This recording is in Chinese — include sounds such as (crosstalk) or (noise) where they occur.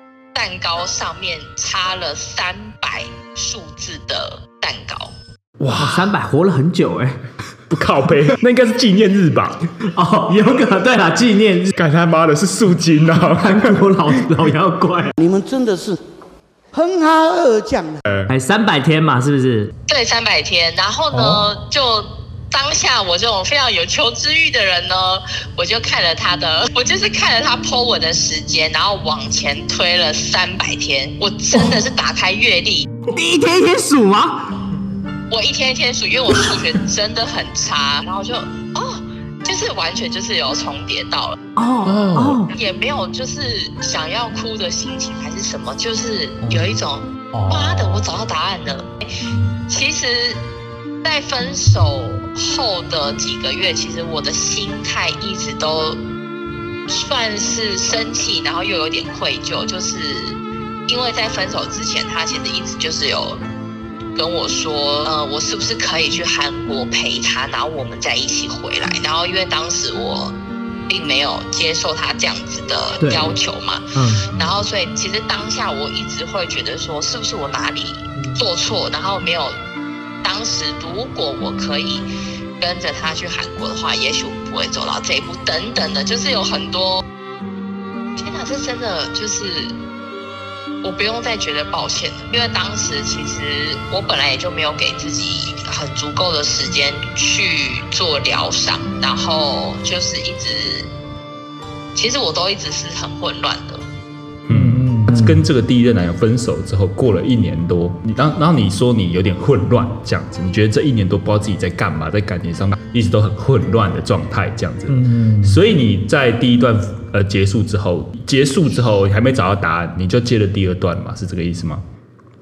蛋糕上面插了三百数字的蛋糕，哇，三百活了很久哎、不靠背， (laughs) 那应该是纪念日吧？哦，有可能对啦，纪念日，干他妈的是素金啊！韩国老老妖怪，你们真的是哼哈二将啊！哎，三百天嘛，是不是？对，三百天。然后呢，就当下我这种非常有求知欲的人呢，我就看了他的，我就是看了他 PO 文的时间，然后往前推了三百天，我真的是打开阅历。第一天一天数吗？我一天一天数，因为我数学真的很差，然后就哦，就是完全就是有重叠到了，哦哦也没有就是想要哭的心情还是什么，就是有一种妈的，我找到答案了。其实，在分手后的几个月，其实我的心态一直都算是生气，然后又有点愧疚，就是因为在分手之前，他其实一直就是有跟我说，呃，我是不是可以去韩国陪他，然后我们再一起回来。然后因为当时我并没有接受他这样子的对要求嘛，嗯，然后所以其实当下我一直会觉得说，是不是我哪里做错，然后没有当时如果我可以跟着他去韩国的话，也许我不会走到这一步，等等的，就是有很多。天哪，这真的就是我不用再觉得抱歉了，因为当时其实我本来也就没有给自己很足够的时间去做疗伤，然后就是一直，其实我都一直是很混乱的。嗯，跟这个第一任男友分手之后，过了一年多，你然后然后你说你有点混乱这样子，你觉得这一年多不知道自己在干嘛，在感情上一直都很混乱的状态这样子。嗯所以你在第一段呃结束之后，结束之后还没找到答案，你就接了第二段嘛，是这个意思吗？